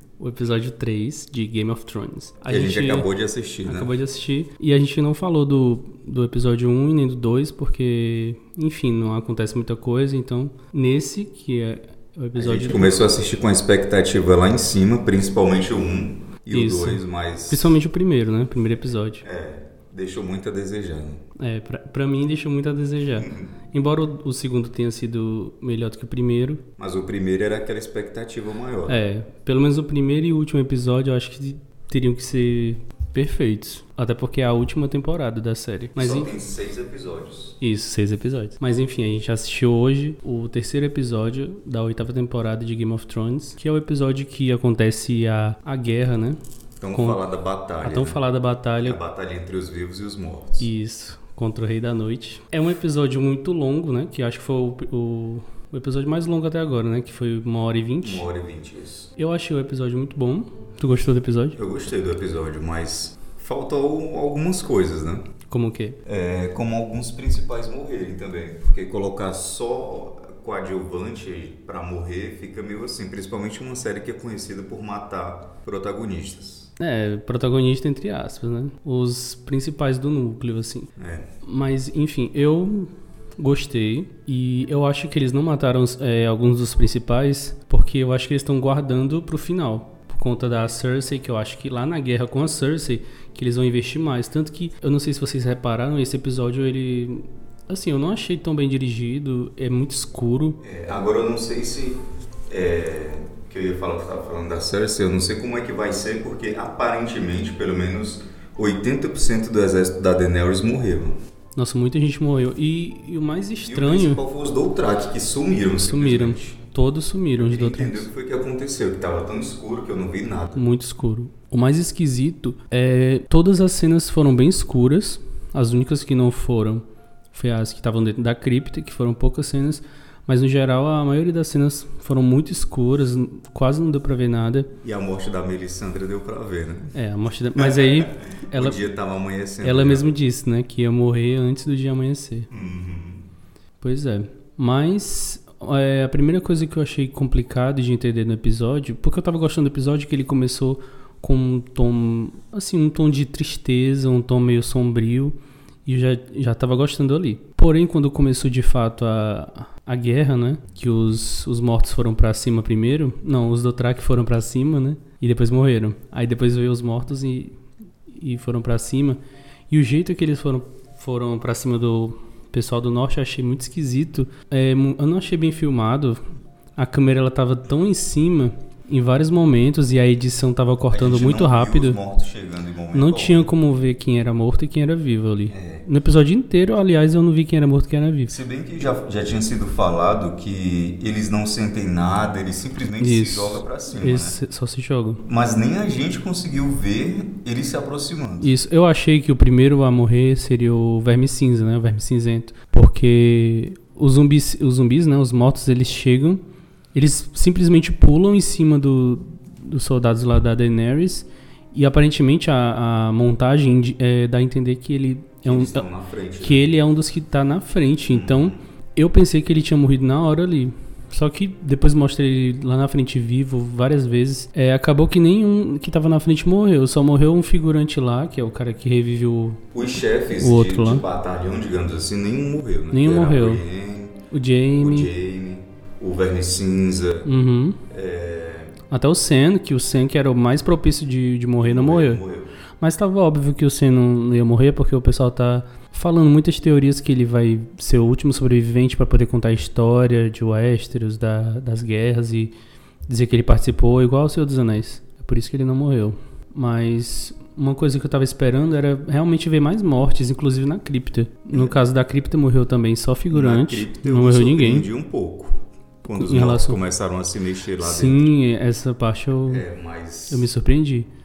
o episódio 3 de Game of Thrones. que a gente, acabou de assistir, né? acabou de assistir e a gente não falou do, do episódio 1 e nem do 2 porque, enfim, não acontece muita coisa. Então, nesse, que é o A episódio. gente começou a assistir com a expectativa lá em cima, principalmente o 1 e o Isso. 2, mas Principalmente o primeiro, né? Primeiro episódio. é, deixou muito a desejar. né? É, pra, pra mim deixou muito a desejar. Embora o, o segundo tenha sido melhor do que o primeiro, Mas o primeiro era aquela expectativa maior. é, pelo menos o primeiro e o último episódio eu acho que teriam que ser perfeitos. Até porque é a última temporada da série. Mas Só en- tem seis episódios. Isso, seis episódios. Mas enfim, a gente assistiu hoje o terceiro episódio da oitava temporada de Game of Thrones, que é o episódio que acontece a, a guerra, né? Então Com- vamos falar da A batalha. tão né? falada A batalha. batalha entre os vivos e os mortos. Isso, contra o Rei da Noite. É um episódio muito longo, né? Que eu acho que foi o, o, o episódio mais longo até agora, né? Que foi uma hora e vinte. Uma hora e vinte, isso. Eu achei o episódio muito bom. Tu gostou do episódio? Eu gostei do episódio, mas faltou algumas coisas, né? Como que? É, como alguns principais morrerem também. Porque colocar só coadjuvante pra morrer fica meio assim. Principalmente uma série que é conhecida por matar protagonistas. É, protagonista entre aspas, né? Os principais do núcleo, assim. É. Mas, enfim, eu gostei. E eu acho que eles não mataram é, alguns dos principais, porque eu acho que eles estão guardando pro final. Por conta da Cersei, que eu acho que lá na guerra com a Cersei, que eles vão investir mais. Tanto que, eu não sei se vocês repararam, esse episódio, ele... Assim, eu não achei tão bem dirigido, é muito escuro. É, agora eu não sei se. é, que eu ia falar que estava falando da Cersei, eu não sei como é que vai ser, porque aparentemente, pelo menos 80% do exército da Daenerys morreu. Nossa, muita gente morreu. E, e o mais E o estranho, principal foi os Doutrak, que sumiram. sumiram. simplesmente. Todos sumiram de Queria Doutor entender o que foi que aconteceu, que tava tão escuro que eu não vi nada. Muito escuro. O mais esquisito é todas as cenas foram bem escuras. As únicas que não foram foi as que estavam dentro da cripta, que foram poucas cenas, mas no geral a maioria das cenas foram muito escuras, n- quase não deu pra ver nada. E a morte da Melissandra deu pra ver, né? É, a morte da... mas aí o ela dia tava amanhecendo. ela já. mesmo disse, né, que ia morrer antes do dia amanhecer. Uhum. Pois é. Mas é, a primeira coisa que eu achei complicado de entender no episódio, porque eu tava gostando do episódio que ele começou com um tom, assim, um tom de tristeza, um tom meio sombrio, e eu já, já tava gostando ali. Porém, quando começou de fato a, a guerra, né, que os, os mortos foram pra cima primeiro, não, os Dothraki foram pra cima, né, e depois morreram. Aí depois veio os mortos e, e foram pra cima. E o jeito que eles foram, foram para cima do pessoal do norte eu achei muito esquisito. É, mu- eu não achei bem filmado. A câmera ela tava tão em cima em vários momentos e a edição tava A cortando gente muito não viu rápido. os mortos chegando em momento Não é algum. tinha um- como ver quem era morto e quem era vivo ali. É. No episódio inteiro, aliás, eu não vi quem era morto e quem era vivo. Se bem que já, já tinha sido falado que eles não sentem nada, eles simplesmente se Isso. jogam pra cima, Eles né? se- só se jogam. Mas nem a gente conseguiu ver eles se aproximando. Isso, eu achei que o primeiro a morrer seria o verme cinza, né? O verme cinzento. Porque os zumbis, os zumbis, né? Os mortos, eles chegam, eles simplesmente pulam em cima do, dos soldados lá da Daenerys. E aparentemente a, a montagem indi- eh, dá a entender que ele é um, Eles estão na frente. né? que ele é um dos que tá na frente. Então, eu pensei que ele tinha morrido na hora ali. Só que depois mostra ele lá na frente vivo várias vezes. É, acabou que nenhum que tava na frente morreu. Só morreu um figurante lá, que é o cara que reviveu Os chefes O outro de, lá. de batalhão, digamos assim, nenhum morreu, né? Nenhum Era morreu. O Brienne, o Jamie. o Jaime, o Verme Cinza. Uhum. É... Até o Sen, que o Sen que era o mais propício de, de morrer, não morreu. Mas tava óbvio que o Sen não não ia morrer, porque o pessoal tá falando muitas teorias que ele vai ser o último sobrevivente para poder contar a história de Westeros, da- das guerras e dizer que ele participou, igual o Senhor dos Anéis. É por isso que ele não morreu. Mas uma coisa que eu tava esperando era realmente ver mais mortes, inclusive na cripta. No caso da cripta morreu também só É. Na figurante, cripta, eu não morreu me ninguém. surpreendi um pouco. Quando Em os mortos relação- começaram a se mexer lá Sim, essa parte eu, dentro. É, mas... eu me surpreendi.